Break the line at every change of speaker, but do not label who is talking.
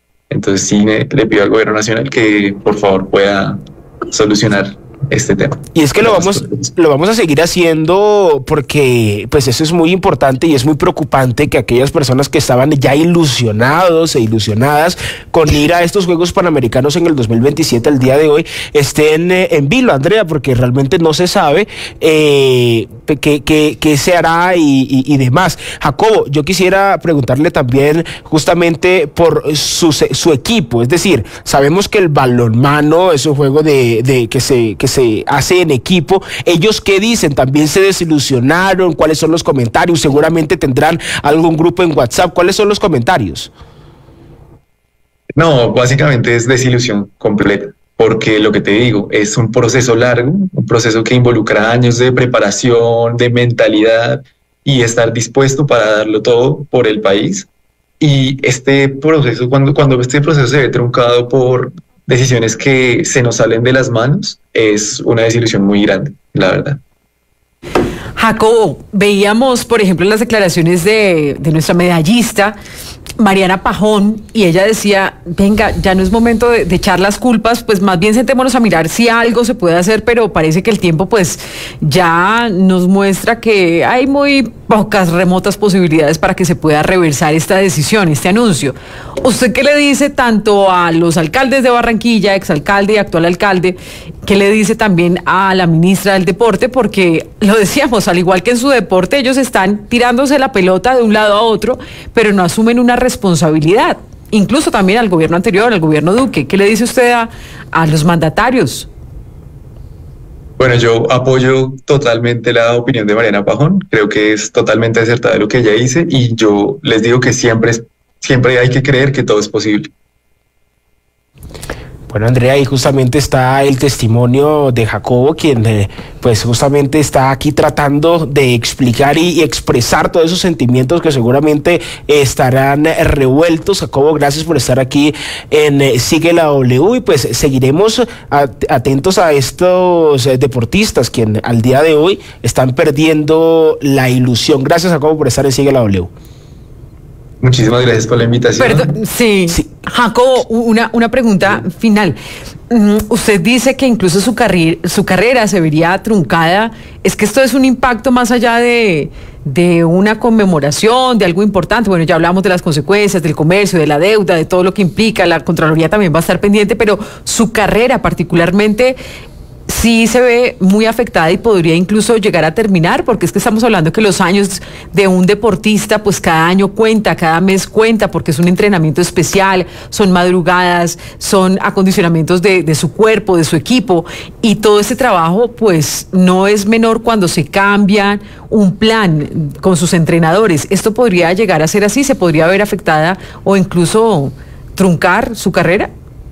Entonces sí le pido al gobierno nacional que por favor pueda solucionar este tema.
Y es que lo vamos, lo vamos a seguir haciendo porque pues eso es muy importante y es muy preocupante que aquellas personas que estaban ya ilusionados e ilusionadas con ir a estos Juegos Panamericanos en el 2027, el día de hoy, estén eh, en vilo, Andrea, porque realmente no se sabe eh, qué, se hará y, demás. Jacobo, yo quisiera preguntarle también justamente por su, su equipo, es decir, sabemos que el balonmano es un juego de, de que se que se hace en equipo. ¿Ellos qué dicen? ¿También se desilusionaron? ¿Cuáles son los comentarios? Seguramente tendrán algún grupo en WhatsApp. ¿Cuáles son los comentarios?
No, básicamente es desilusión completa, porque lo que te digo es un proceso largo, un proceso que involucra años de preparación, de mentalidad y estar dispuesto para darlo todo por el país. Y este proceso, cuando, cuando este proceso se ve truncado por decisiones que se nos salen de las manos, es una desilusión muy grande, la verdad.
Jacobo, veíamos, por ejemplo, las declaraciones de, de nuestra medallista, Mariana Pajón y ella decía, venga, ya no es momento de, echar las culpas, pues más bien sentémonos a mirar si algo se puede hacer, pero parece que el tiempo pues ya nos muestra que hay muy pocas remotas posibilidades para que se pueda reversar esta decisión, este anuncio. ¿Usted qué le dice tanto a los alcaldes de Barranquilla, exalcalde y actual alcalde, qué le dice también a la ministra del Deporte? Porque lo decíamos, al igual que en su deporte, ellos están tirándose la pelota de un lado a otro, pero no asumen una responsabilidad. incluso también al gobierno anterior, al gobierno Duque. ¿Qué le dice usted a, los mandatarios?
Bueno, yo apoyo totalmente la opinión de Mariana Pajón. Creo que es totalmente acertada lo que ella dice y yo les digo que siempre, siempre hay que creer que todo es posible.
Bueno, Andrea, ahí justamente está el testimonio de Jacobo, quien eh, pues justamente está aquí tratando de explicar y, expresar todos esos sentimientos que seguramente estarán revueltos. Jacobo, gracias por estar aquí en eh, Sigue la W y pues seguiremos atentos a estos eh, deportistas quien al día de hoy están perdiendo la ilusión. Gracias, Jacobo, por estar en Sigue la W.
Muchísimas gracias por la invitación.
sí, sí. Jacobo, una, una pregunta final. Mm, usted dice que incluso su, su carrera se vería truncada. ¿Es que esto es un impacto más allá de, de una conmemoración, de algo importante? Bueno, ya hablamos de las consecuencias, del comercio, de la deuda, de todo lo que implica. La Contraloría también va a estar pendiente, pero su carrera particularmente sí se ve muy afectada y podría incluso llegar a terminar, porque es que estamos hablando que los años de un deportista, pues cada año cuenta, cada mes cuenta, porque es un entrenamiento especial, son madrugadas, son acondicionamientos de, de su cuerpo, de su equipo, y todo ese trabajo, pues no es menor cuando se cambia un plan con sus entrenadores. Esto podría llegar a ser así, se podría ver afectada o incluso truncar su carrera.